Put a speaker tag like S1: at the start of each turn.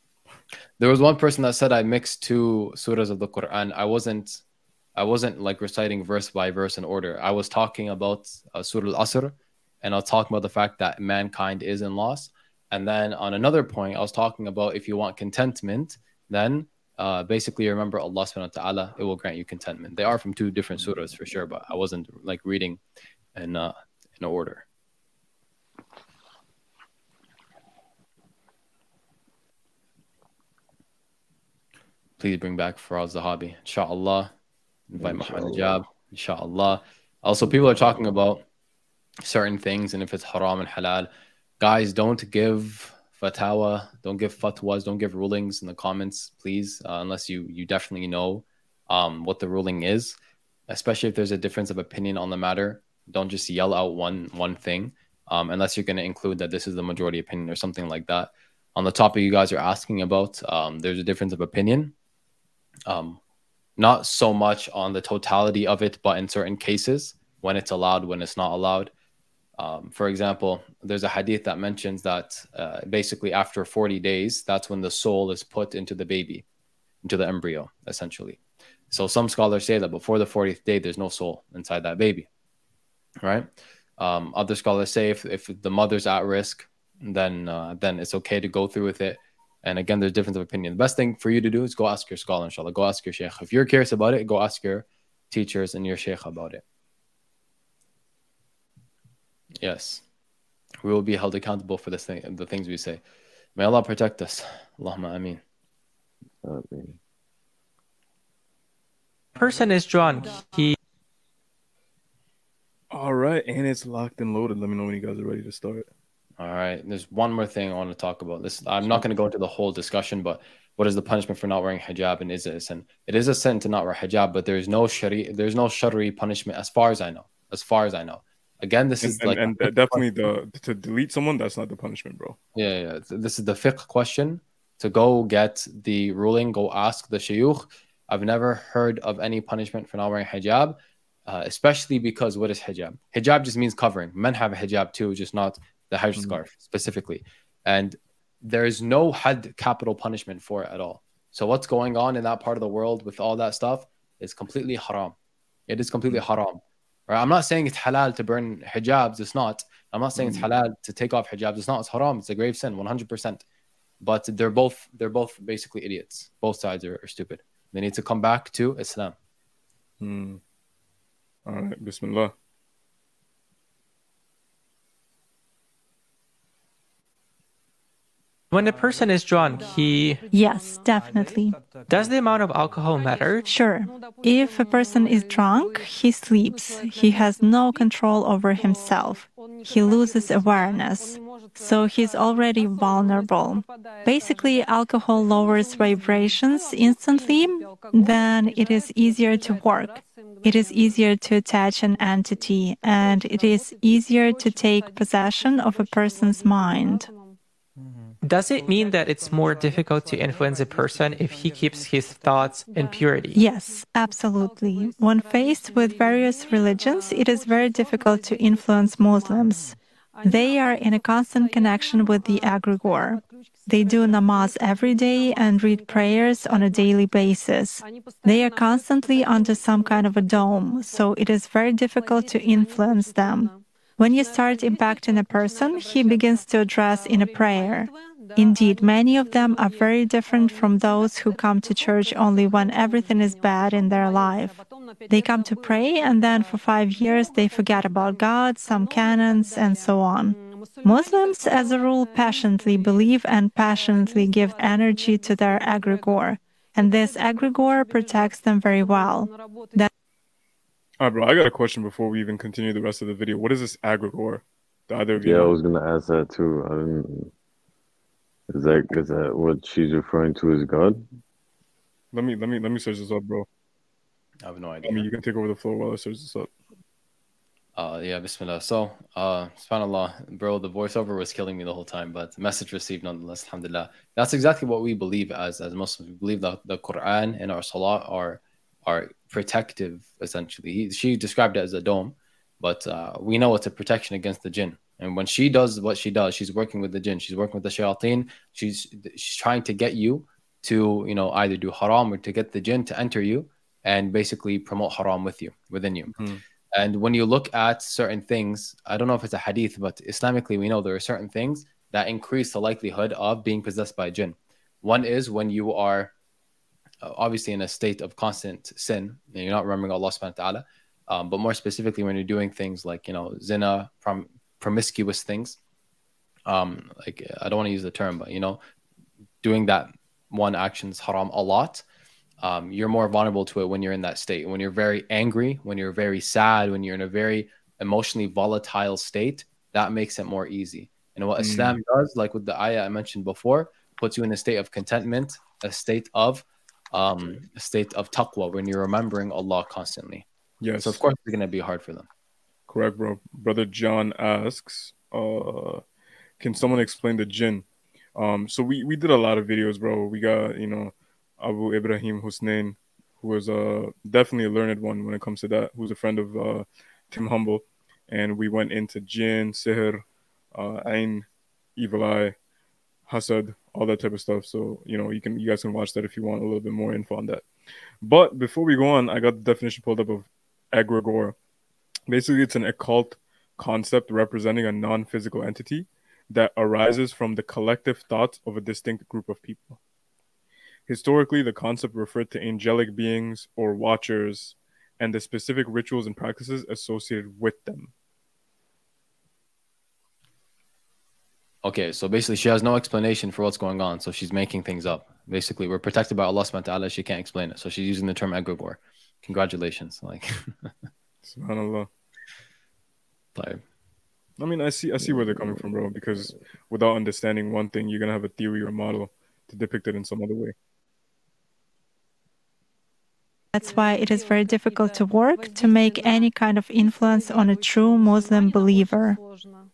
S1: There was one person that said I mixed two surahs of the Quran. I wasn't. I wasn't like reciting verse by verse in order. I was talking about uh, Surah Al-Asr, and I was talking about the fact that mankind is in loss. And then on another point, I was talking about if you want contentment, then uh, basically remember Allah subhanahu wa ta'ala, it will grant you contentment. They are from two different surahs for sure, but I wasn't like reading in uh, in order. Please bring back Faraz Zahabi. Inshallah. Invite Muhammad Jab. Inshallah. Also, people are talking about certain things and if it's haram and halal. Guys, don't give fatawa, don't give fatwas, don't give rulings in the comments, please, uh, unless you you definitely know um, what the ruling is. Especially if there's a difference of opinion on the matter, don't just yell out one one thing, um, unless you're going to include that this is the majority opinion or something like that. On the topic you guys are asking about, um, there's a difference of opinion. Um, not so much on the totality of it, but in certain cases when it's allowed, when it's not allowed. Um, for example, there's a hadith that mentions that uh, basically after 40 days, that's when the soul is put into the baby, into the embryo, essentially. So some scholars say that before the 40th day, there's no soul inside that baby, right? Um, other scholars say if, if the mother's at risk, then uh, then it's okay to go through with it. And again, there's difference of opinion. The best thing for you to do is go ask your scholar, inshallah. Go ask your sheikh. If you're curious about it, go ask your teachers and your sheikh about it. Yes. We will be held accountable for this thing, the things we say. May Allah protect us. Allahumma ameen.
S2: I mean,
S3: person is drunk, he
S4: All right, and it's locked and loaded. Let me know when you guys are ready to start.
S1: All right. There's one more thing I want to talk about. This I'm not going to go into the whole discussion, but what is the punishment for not wearing hijab and is it a sin? It is a sin to not wear hijab, but there's no shari there's no shari punishment as far as I know. As far as I know. Again, this
S4: And,
S1: is
S4: and,
S1: like
S4: and definitely the to delete someone. That's not the punishment, bro.
S1: Yeah, yeah. This is the fiqh question. To go get the ruling, go ask the shayukh. I've never heard of any punishment for not wearing hijab, uh, especially because what is hijab? Hijab just means covering. Men have a hijab too, just not the hajj
S4: Mhm.
S1: scarf specifically. And there is no hadd capital punishment for it at all. So what's going on in that part of the world with all that stuff is completely haram. It is completely haram. I'm not saying it's halal to burn hijabs. It's not. I'm not saying it's halal to take off hijabs. It's not. It's haram. It's a grave sin, 100%. But they're both they're both basically idiots. Both sides are, are stupid. They need to come back to Islam.
S4: Hmm. All right, Bismillah.
S3: When a person is drunk, he
S5: Yes, definitely.
S3: does the amount of alcohol matter?
S5: Sure. If a person is drunk, he sleeps. He has no control over himself. He loses awareness. So he's already vulnerable. Basically, alcohol lowers vibrations instantly, then it is easier to work. It is easier to attach an entity, and it is easier to take possession of a person's mind.
S3: Does it mean that it's more difficult to influence a person if he keeps his thoughts in purity?
S5: Yes, absolutely. When faced with various religions, it is very difficult to influence Muslims. They are in a constant connection with the egregore. They do namaz every day and read prayers on a daily basis. They are constantly under some kind of a dome, so it is very difficult to influence them. When you start impacting a person, he begins to address in a prayer. Indeed, many of them are very different from those who come to church only when everything is bad in their life. They come to pray and then for five years they forget about God, some canons, and so on. Muslims, as a rule, passionately believe and passionately give energy to their egregore, and this egregore protects them very well. That
S4: All right, bro. I got a question before we even continue the rest of the video. What is this egregore? The other of you
S2: Yeah, I was gonna ask that too. I didn't. Is that is that what she's referring to as God?
S4: Let me let me let me search this up, bro.
S1: I have no idea.
S4: I mean, you can take over the floor while I search this up.
S1: Uh, yeah, Bismillah. So, uh, subhanAllah, bro, the voiceover was killing me the whole time, but message received nonetheless, alhamdulillah. That's exactly what we believe as as Muslims. We believe that the Quran and our Salah are are protective, essentially. He, she described it as a dome, but uh, we know it's a protection against the jinn. And when she does what she does, she's working with the jinn, she's working with the shayateen, she's she's trying to get you to, you know, either do haram or to get the jinn to enter you and basically promote haram with you, within you. And when you look at certain things, I don't know if it's a hadith, but Islamically, we know there are certain things that increase the likelihood of being possessed by jinn. One is when you are uh, obviously in a state of constant sin, and you're not remembering Allah subhanahu wa ta'ala, um, but more specifically when you're doing things like, you know, zina, prom- promiscuous things. Um, like, I don't want to use the term, but, you know, doing that one action's haram a lot um, you're more vulnerable to it when you're in that state. When you're very angry, when you're very sad, when you're in a very emotionally volatile state, that makes it more easy. And what
S4: Mm.
S1: Islam does, like with the ayah I mentioned before, puts you in a state of contentment, a state of um, a state of taqwa when you're remembering Allah constantly.
S4: Yes,
S1: So of course it's gonna be hard for them.
S4: Correct, bro. Brother John asks, uh, can someone explain the jinn? Um, so we we did a lot of videos, bro. We got you know Abu Ibrahim Husnain, who was uh definitely a learned one when it comes to that. Who's a friend of uh, Tim Humble, and we went into jinn, sihr, uh, ain, evil eye, hasad, all that type of stuff. So you know you can you guys can watch that if you want a little bit more info on that. But before we go on, I got the definition pulled up of egregore. Basically, it's an occult concept representing a non-physical entity that arises from the collective thoughts of a distinct group of people. Historically, the concept referred to angelic beings or watchers and the specific rituals and practices associated with them.
S1: Okay, so basically she has no explanation for what's going on, so she's making things up. Basically, we're protected by Allah subhanahu wa ta'ala, she can't explain it. So she's using the term egregore. Congratulations. Like
S4: Subhanallah.
S1: Like,
S4: I mean, I see, I see where they're coming from, bro. Because without understanding one thing, you're gonna have a theory or model to depict it in some other way.
S5: That's why it is very difficult to work to make any kind of influence on a true Muslim believer.